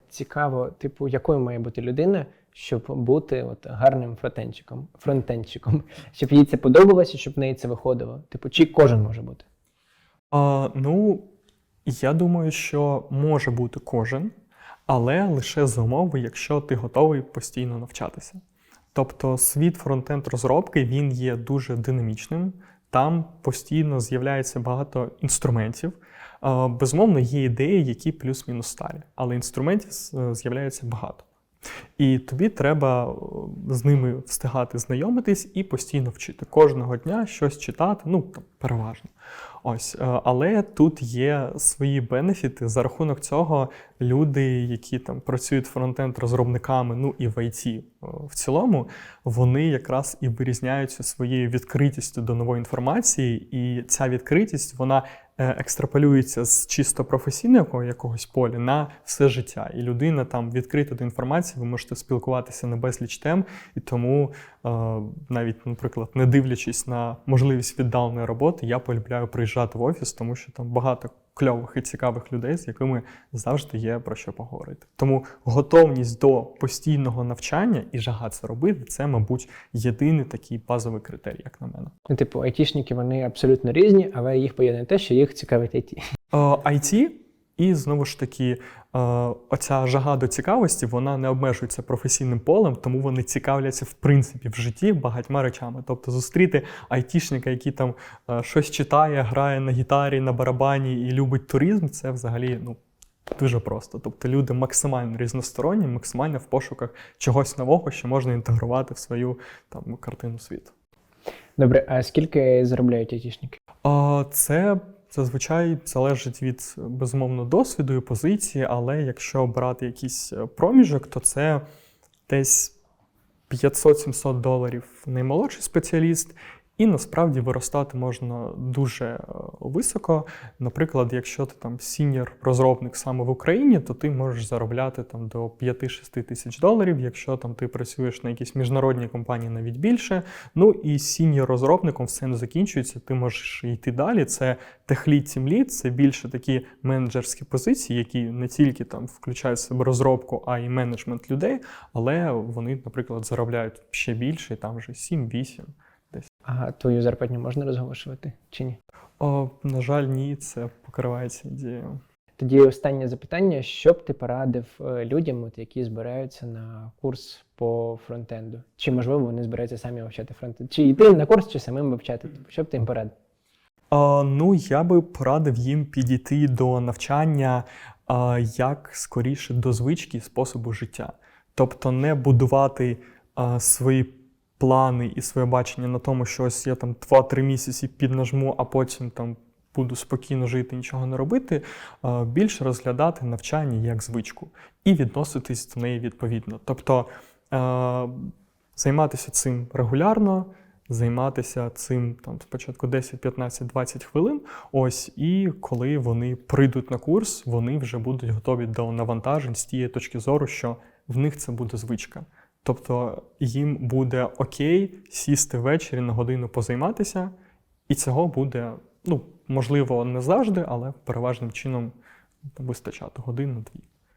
Цікаво, типу, якою має бути людина, щоб бути от гарним фронтенчиком, фронтенчиком, щоб їй це подобалося, щоб в неї це виходило. Типу, чи кожен може бути? А, ну, я думаю, що може бути кожен, але лише за умови, якщо ти готовий постійно навчатися. Тобто світ фронтенд розробки він є дуже динамічним, там постійно з'являється багато інструментів. Безумовно, є ідеї, які плюс-мінус старі, але інструментів з'являється багато. І тобі треба е, з ними встигати знайомитись і постійно вчити. Кожного дня щось читати, ну там переважно. Ось, е, але тут є свої бенефіти. За рахунок цього люди, які там працюють фронтенд-розробниками, ну і в IT в цілому, вони якраз і вирізняються своєю відкритістю до нової інформації, і ця відкритість вона е, екстраполюється з чисто професійного якогось поля на все життя. І людина там відкрита до інформації, ви можете спілкуватися на безліч тем, і тому е, навіть, наприклад, не дивлячись на можливість віддаленої роботи, я полюбляю приїжджати в офіс, тому що там багато кльових і цікавих людей, з якими завжди є про що поговорити. Тому готовність до постійного навчання і жага це робити це, мабуть, єдиний такий базовий критерій, як на мене. Ну, типу, айтішники вони абсолютно різні, але їх поєднує те, що їх цікавить IT. Е, IT І знову ж таки, е, оця жага до цікавості вона не обмежується професійним полем, тому вони цікавляться в принципі в житті багатьма речами. Тобто зустріти айтішника, який там е, щось читає, грає на гітарі, на барабані і любить туризм, це взагалі ну. Дуже просто. Тобто люди максимально різносторонні, максимально в пошуках чогось нового, що можна інтегрувати в свою там картину світу. Добре, а скільки заробляють айтішники? Це зазвичай залежить від безумовно досвіду і позиції, але якщо брати якийсь е, проміжок, то це десь 500-700 доларів наймолодший спеціаліст. І насправді виростати можна дуже е, високо. Наприклад, якщо ти там сіньор розробник саме в Україні, то ти можеш заробляти там до 5-6 тисяч доларів. Якщо там ти працюєш на якійсь міжнародній компанії, навіть більше. Ну і сіньор розробником все не закінчується. Ти можеш йти далі. Це техлід, тімлід, це більше такі менеджерські позиції, які не тільки там включають в себе розробку, а й менеджмент людей, але вони, наприклад, заробляють ще більше, там вже 7-8. А твою зарплатню можна розголошувати чи ні? О, на жаль, ні, це покривається ідеєю. Тоді останнє запитання: що б ти порадив е, людям, от, які збираються на курс по фронтенду? Чи можливо вони збираються самі вивчати фронтенд? Чи йти на курс, чи самим вивчати? Що б ти їм порадив? А, ну, я би порадив їм підійти до навчання а, як скоріше до звички способу життя. Тобто не будувати а, свої плани і своє бачення на тому, що ось я там 2-3 місяці піднажму, а потім там буду спокійно жити, нічого не робити. Більше розглядати навчання як звичку і відноситись до неї відповідно. Тобто займатися цим регулярно. Займатися цим там спочатку 10, 15, 20 хвилин. Ось, і коли вони прийдуть на курс, вони вже будуть готові до навантажень з тієї точки зору, що в них це буде звичка. Тобто їм буде окей сісти ввечері на годину позайматися, і цього буде, ну, можливо, не завжди, але переважним чином вистачати годину-дві.